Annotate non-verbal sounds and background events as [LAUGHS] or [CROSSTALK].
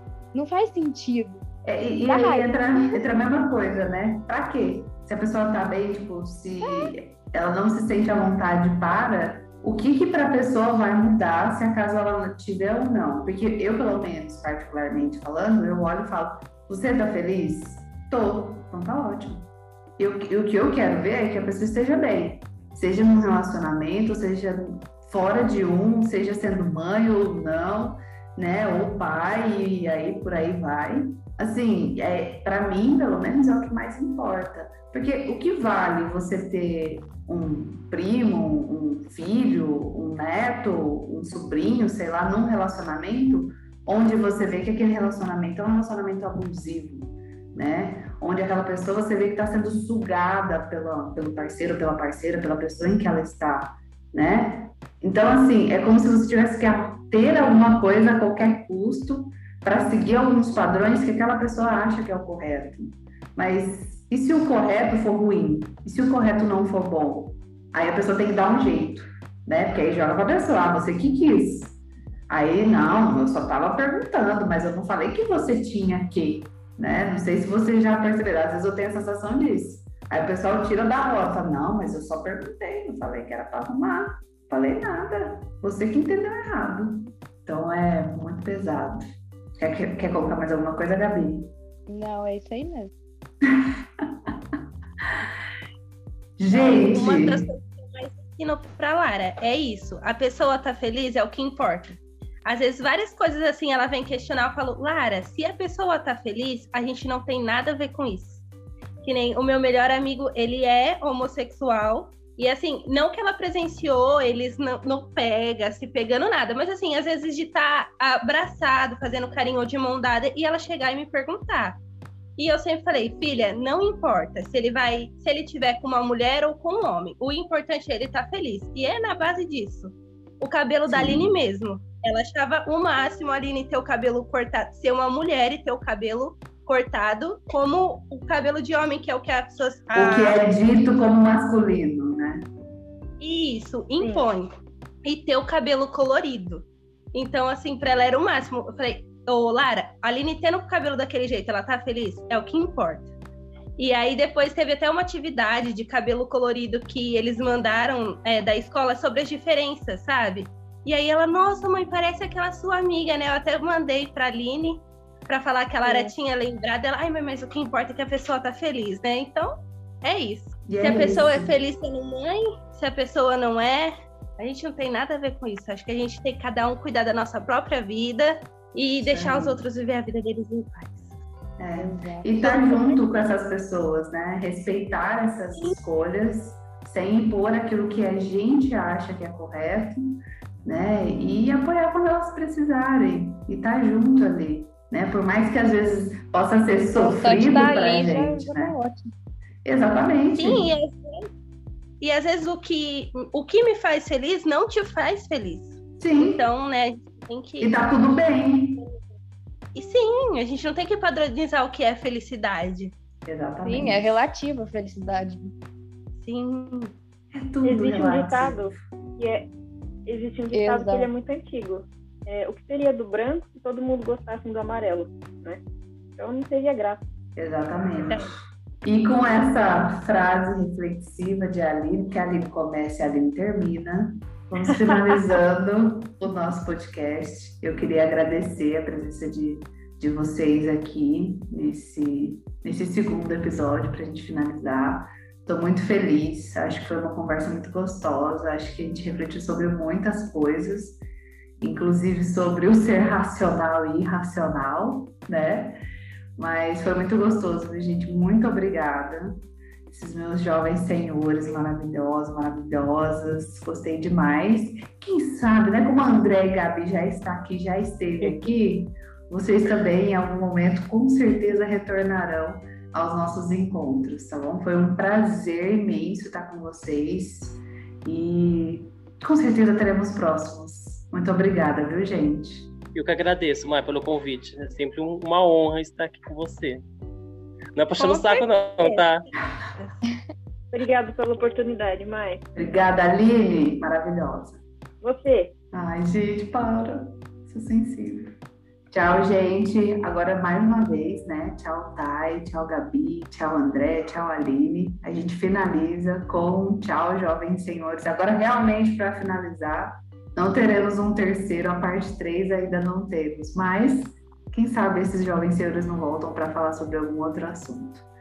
Não faz sentido. É, e, e aí entra, entra a mesma coisa, né? Pra quê? Se a pessoa tá bem, tipo, se ela não se sente à vontade para, o que que para a pessoa vai mudar se acaso ela tiver ou não? Porque eu, pelo menos, particularmente falando, eu olho e falo, você tá feliz? Tô. Então tá ótimo. E o, o que eu quero ver é que a pessoa esteja bem. Seja num relacionamento, seja fora de um, seja sendo mãe ou não, né? Ou pai, e aí por aí vai. Assim, é, para mim, pelo menos, é o que mais importa. Porque o que vale você ter um primo, um filho, um neto, um sobrinho, sei lá, num relacionamento onde você vê que aquele relacionamento é um relacionamento abusivo, né? Onde aquela pessoa você vê que está sendo sugada pela, pelo parceiro, pela parceira, pela pessoa em que ela está, né? Então, assim, é como se você tivesse que ter alguma coisa a qualquer custo para seguir alguns padrões que aquela pessoa acha que é o correto. Mas e se o correto for ruim? E se o correto não for bom? Aí a pessoa tem que dar um jeito, né? Porque aí joga para a pessoa, ah, você que quis. Aí, não, eu só estava perguntando, mas eu não falei que você tinha que, né? Não sei se você já percebeu, às vezes eu tenho a sensação disso. Aí o pessoal tira da rota, não, mas eu só perguntei, não falei que era para arrumar. Falei nada, você que entendeu errado. Então é muito pesado. Quer, quer, colocar mais alguma coisa, Gabi? Não, é isso aí mesmo. [LAUGHS] Gente. Uma das coisas que eu mais ensino pra Lara é isso. A pessoa tá feliz é o que importa. Às vezes, várias coisas assim, ela vem questionar, eu falo, Lara, se a pessoa tá feliz, a gente não tem nada a ver com isso. Que nem o meu melhor amigo, ele é homossexual, e assim, não que ela presenciou eles não, não pega, se pegando nada, mas assim, às vezes de estar tá abraçado, fazendo carinho de mão dada, e ela chegar e me perguntar. E eu sempre falei, filha, não importa se ele vai, se ele tiver com uma mulher ou com um homem. O importante é ele estar tá feliz. E é na base disso. O cabelo Sim. da Aline mesmo. Ela achava o máximo a Aline ter o cabelo cortado, ser uma mulher e ter o cabelo cortado, como o cabelo de homem, que é o que as pessoas. A... O que é dito como masculino, né? Isso, impõe. Sim. E ter o cabelo colorido. Então, assim, para ela era o máximo. Eu falei, ô Lara, a Aline tendo o cabelo daquele jeito, ela tá feliz? É o que importa. E aí depois teve até uma atividade de cabelo colorido que eles mandaram é, da escola sobre as diferenças, sabe? E aí ela, nossa, mãe, parece aquela sua amiga, né? Eu até mandei pra Aline para falar que a Lara é. tinha lembrado. Ela, ai, mas o que importa é que a pessoa tá feliz, né? Então, é isso. E se é a pessoa é isso. é feliz sendo mãe, se a pessoa não é, a gente não tem nada a ver com isso. Acho que a gente tem que cada um cuidar da nossa própria vida e deixar os outros viver a vida deles em paz. É. E estar tá junto com essas pessoas, né? Respeitar essas Sim. escolhas sem impor aquilo que a gente acha que é correto, né? E apoiar quando elas precisarem e estar tá junto ali, né? Por mais que às vezes possa ser sofrido para a gente, já, né? Exatamente. Sim, e às, vezes, e às vezes o que o que me faz feliz não te faz feliz. Sim. Então, né? Tem que... E tá tudo bem. E sim, a gente não tem que padronizar o que é felicidade. Exatamente. Sim, é relativo a felicidade. Sim. É tudo Existe relativo. um ditado que é existe um ditado Exato. que ele é muito antigo. É, o que seria do branco se todo mundo gostasse do amarelo, né? Então não teria graça. Exatamente. E com essa frase reflexiva de Aline, que a Aline começa e a Aline termina, vamos [LAUGHS] finalizando o nosso podcast. Eu queria agradecer a presença de, de vocês aqui nesse, nesse segundo episódio para a gente finalizar. Estou muito feliz, acho que foi uma conversa muito gostosa, acho que a gente refletiu sobre muitas coisas, inclusive sobre o ser racional e irracional, né? Mas foi muito gostoso, gente. Muito obrigada. Esses meus jovens senhores maravilhosos, maravilhosas, gostei demais. Quem sabe, né? Como a André e Gabi já está aqui, já esteve aqui, vocês também, em algum momento, com certeza retornarão aos nossos encontros, tá bom? Foi um prazer imenso estar com vocês e com certeza teremos próximos. Muito obrigada, viu, gente? Eu que agradeço, Maia, pelo convite. É sempre uma honra estar aqui com você. Não é puxando o saco, não, tá? [LAUGHS] Obrigada pela oportunidade, Mai. Obrigada, Aline. Maravilhosa. Você. Ai, gente, para. Sou sensível. Tchau, gente. Agora mais uma vez, né? Tchau, Thay, tchau, Gabi, tchau, André, tchau, Aline. A gente finaliza com tchau, jovens senhores. Agora, realmente, para finalizar, não teremos um terceiro, a parte 3 ainda não temos, mas quem sabe esses jovens senhores não voltam para falar sobre algum outro assunto.